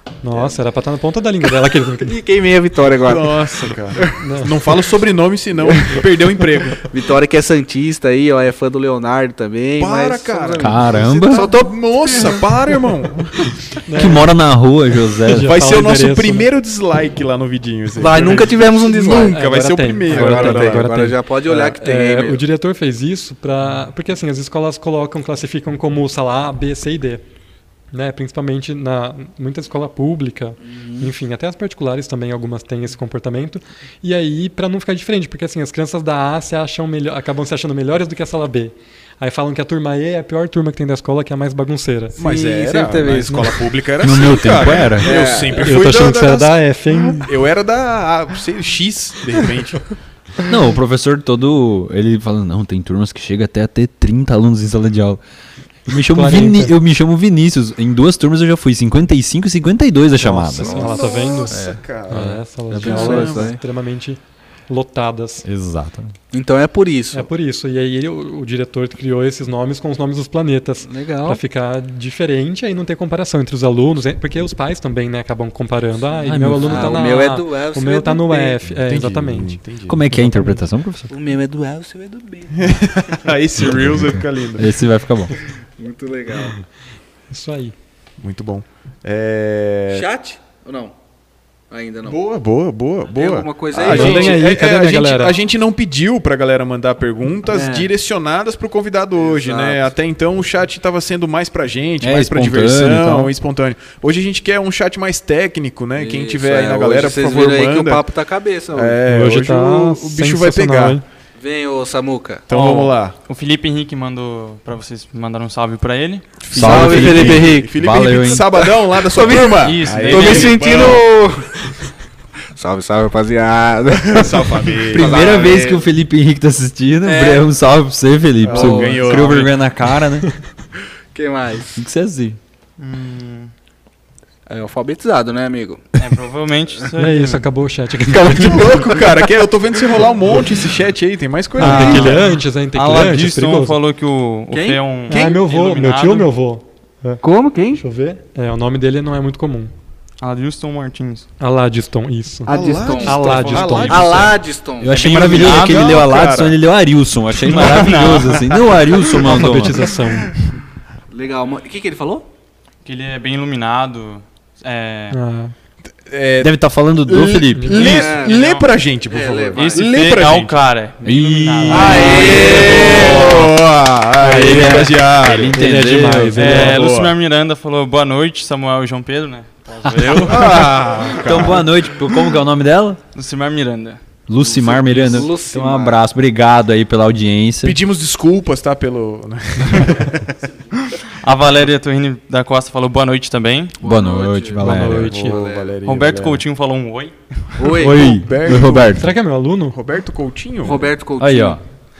Nossa, era pra estar na ponta da língua dela. Aquele... E queimei a Vitória agora. Nossa, cara. Não, fala o sobrenome, senão perdeu o emprego. Vitória que é Santista aí, ó, é fã do Leonardo também. Para, mas somos cara. amigos. Caramba, Só tô... Nossa, para, irmão. que mora na rua, José. Já Vai fala ser o o nosso endereço, né? primeiro dislike lá no vidinho. assim. Vai, nunca tivemos um deslike. Nunca, vai Agora ser o tem, primeiro. agora Agora, tem, tem, agora tem. já pode Ah, olhar que tem. hein, É, meu? o diretor fez isso pra. Porque assim, as escolas colocam, classificam como sala A, B, C e D. Né? Principalmente na muita escola pública, enfim, até as particulares também, algumas têm esse comportamento. E aí, pra não ficar diferente, porque assim, as crianças da A se acham melhor, acabam se achando melhores do que a sala B. Aí falam que a turma E é a pior turma que tem da escola, que é a mais bagunceira. Mas Sim, era, sempre teve na isso, escola pública era No assim, meu tempo cara. era. Eu sempre fui É. Eu tô achando da- que você era da- da F, hein? Eu era da ah, sei, X, de repente. Não, o professor todo. Ele fala, não, tem turmas que chega até a ter 30 alunos em sala de aula. Eu me chamo, 40. Vini- eu me chamo Vinícius. Em duas turmas eu já fui 55 e 52 a chamada. Nossa, ela tá vendo? Nossa, cara. É, salas de pensou aulas isso aí? extremamente lotadas. Exato. Então é por isso. É por isso. E aí ele- o, o diretor criou esses nomes com os nomes dos planetas. Legal. Pra ficar diferente, aí não ter comparação entre os alunos, é- porque os pais também, né, acabam comparando. Ah, e Ai, meu meu aluno Ah, tá o na meu A, é do F, o o meu meu é tá do no B. F. É, exatamente. Entendi. Como é que é a interpretação, professor? O meu é do A, o seu é do B. é Ah, esse Reels vai ficar lindo. Esse vai ficar bom. Muito legal. Isso aí. Muito bom. É... Chat? Ou não? Ainda não. Boa, boa, boa, Tem boa. alguma coisa Ah, aí? a Mandem gente, aí, é, é, cadê a, minha gente, galera? a gente não pediu pra galera mandar perguntas É. direcionadas pro convidado hoje, Exato. né? Até então o chat tava sendo mais pra gente, É, mais pra espontâneo e diversão, tal. espontâneo. Hoje a gente quer um chat mais técnico, né? Quem Isso, tiver aí é, na hoje galera, por vocês favor, viram aí que o manda. papo tá cabeça. hoje. É, hoje, o, o bicho sensacional, vai pegar. hein? Vem, ô Samuca. Então Ó, vamos lá. O Felipe Henrique mandou pra vocês mandar um salve pra ele. Salve, Felipe Henrique. Felipe Valeu, Henrique, hein? sabadão lá da sua turma. Isso, Aí, daí Tô me ele- sentindo... salve, salve, rapaziada. Salve, família. Primeira Fala, vez é. que o Felipe Henrique tá assistindo. É. Um salve pra você, Felipe. Ô, Você ganhou, criou hein? vergonha na cara, né? Quem mais? Tem que ser assim. Hum, É alfabetizado, né, amigo? é, provavelmente isso É aí. isso, acabou o chat aqui. Cara, que louco, cara. Que eu tô vendo você rolar um monte esse chat aí. Tem mais coisa. Ah, tem aí. que ler antes, hein? Tem que é ler antes, Aladiston perigoso. falou que o, o Quem? Fê é um. Ah, meu vô, meu tio ou meu vô? Como? Quem? Deixa eu ver. É, o nome dele não é muito comum. Aladiston Martins. Aladiston, isso. Aladiston. Aladiston. Aladiston. Eu achei tem maravilhoso maravilhoso. que ele Não, leu a cara. Ladson, ele leu Arilson. Achei maravilhoso, assim. Não, Arilson mandou. Alfabetização. Legal. ma- O que, que ele falou? Que ele é bem iluminado. É. Ah, É, Deve estar falando do Felipe. lê, É, lê não. pra gente, por É, favor. lê, vai. Ah. Esse lê Fê pra é o gente. cara. bem Ih. iluminado. Boa! é Aê, estagiário. ele é demais. ele É, é- boa. Lucimar Miranda falou boa noite, Samuel e João Pedro, né? Eu, Ah, Então, boa noite. Como que é o nome dela? Lucimar Miranda. Lucimar Miranda. Lucimar. Então, um abraço. Obrigado aí pela audiência. pedimos desculpas, tá? Pelo. A Valéria Torrini da Costa falou boa noite também. Boa noite, Valéria. Boa noite. Boa, Roberto Valéria, Valéria. Coutinho falou um oi. Oi. Oi, Roberto. Oi, Roberto. Será que é meu aluno? Roberto Coutinho? Roberto Coutinho. Aí, ó.